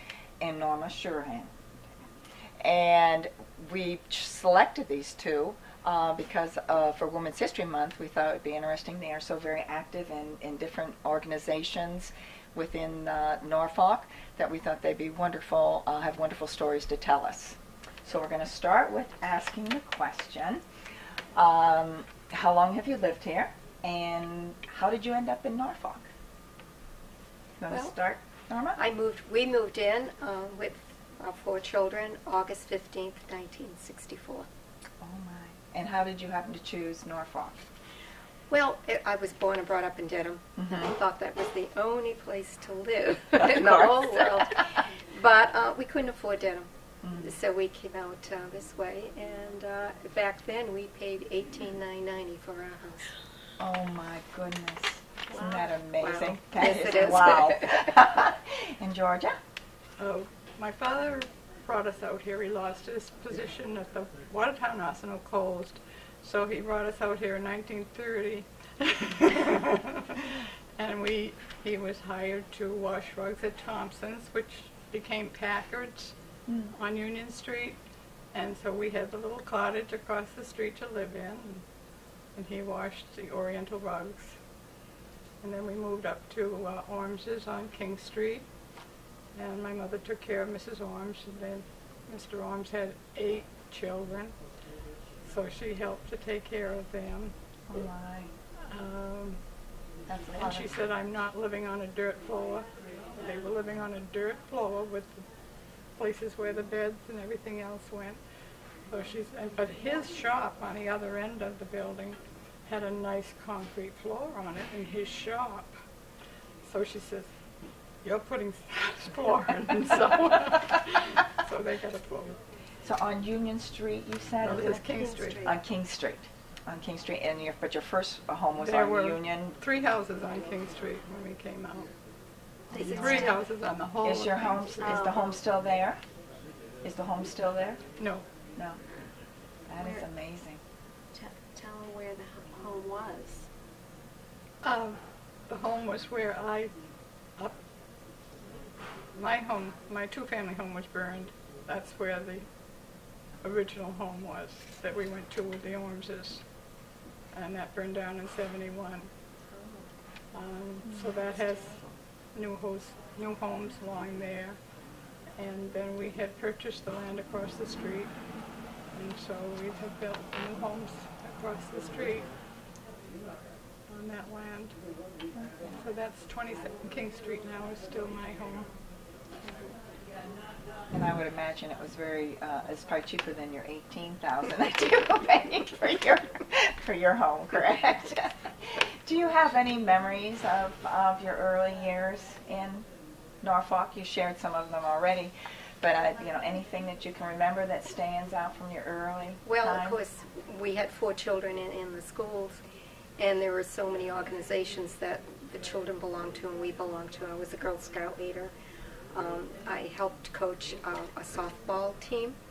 and Norma Shruhan. And we selected these two uh, because uh, for Women's History Month, we thought it would be interesting. They are so very active in, in different organizations within uh, Norfolk that we thought they'd be wonderful, uh, have wonderful stories to tell us. So we're going to start with asking the question, um, how long have you lived here and how did you end up in Norfolk? You want to start, Norma? I moved, we moved in uh, with our four children August 15th, 1964. oh my. And how did you happen to choose Norfolk? Well, i I was born and brought up in Dedham. Mhm. I thought that was the only place to live in the whole world. But uh, we couldn't afford Dedham. Mm. So we came out uh, this way, and uh, back then we paid eighteen nine ninety for our house. Oh my goodness. Isn't that amazing? Wow. That Yes, is- it is. Wow. in Georgia? Oh, my father brought us out here. He lost his position at the Watertown Arsenal closed, so he brought us out here in 1930. and we, he was hired to wash rugs at Thompson's, which became Packard's Mm. on Union Street. And so we had the little cottage across the street to live in, and, and he washed the Oriental rugs. And then we moved up to uh, Orms's on King Street, and my mother took care of Mrs. Orms, and then Mr. Orms had eight children, so she helped to take care of them. Oh my. Um, and she said, I'm not living on a dirt floor. They were living on a dirt floor with places where the beds and everything else went. So she's, and- but his shop on the other end of the building had a nice concrete floor on it in his shop. So she says, you're putting floor in, and so, so they got a floor. So on Union Street, you said? No, this is it? King King Street. Street. On King Street. On King Street, and your, but your first home was There on were Union. Three houses on King Street when we came out. Is it Three still- houses on the whole Is your King home, is Street. the home still there? Is the home still there? No, No. That is Where- amazing. T- Tell her where the h- home was. Um, the home was where I, up, my home, my two-family home was burned. That's where the original home was that we went to with the Ormses. And that burned down in seventy-one. Um, so that has new homes, new homes along there. And then we had purchased the land across the street. And so we have built new homes across the street on that land. So that's 27 King Street now is still my home. And I would imagine it was very, uh, it's probably cheaper than your eighteen thousand that you were paying for your, for your home, correct? Do you have any memories of, of your early years in Norfolk? You shared some of them already, but, uh, you know, anything that you can remember that stands out from your early Well, time? of course, we had four children in, in the schools, and there were so many organizations that the children belonged to and we belonged to. I was a Girl Scout leader. Um, I helped coach uh, a softball team,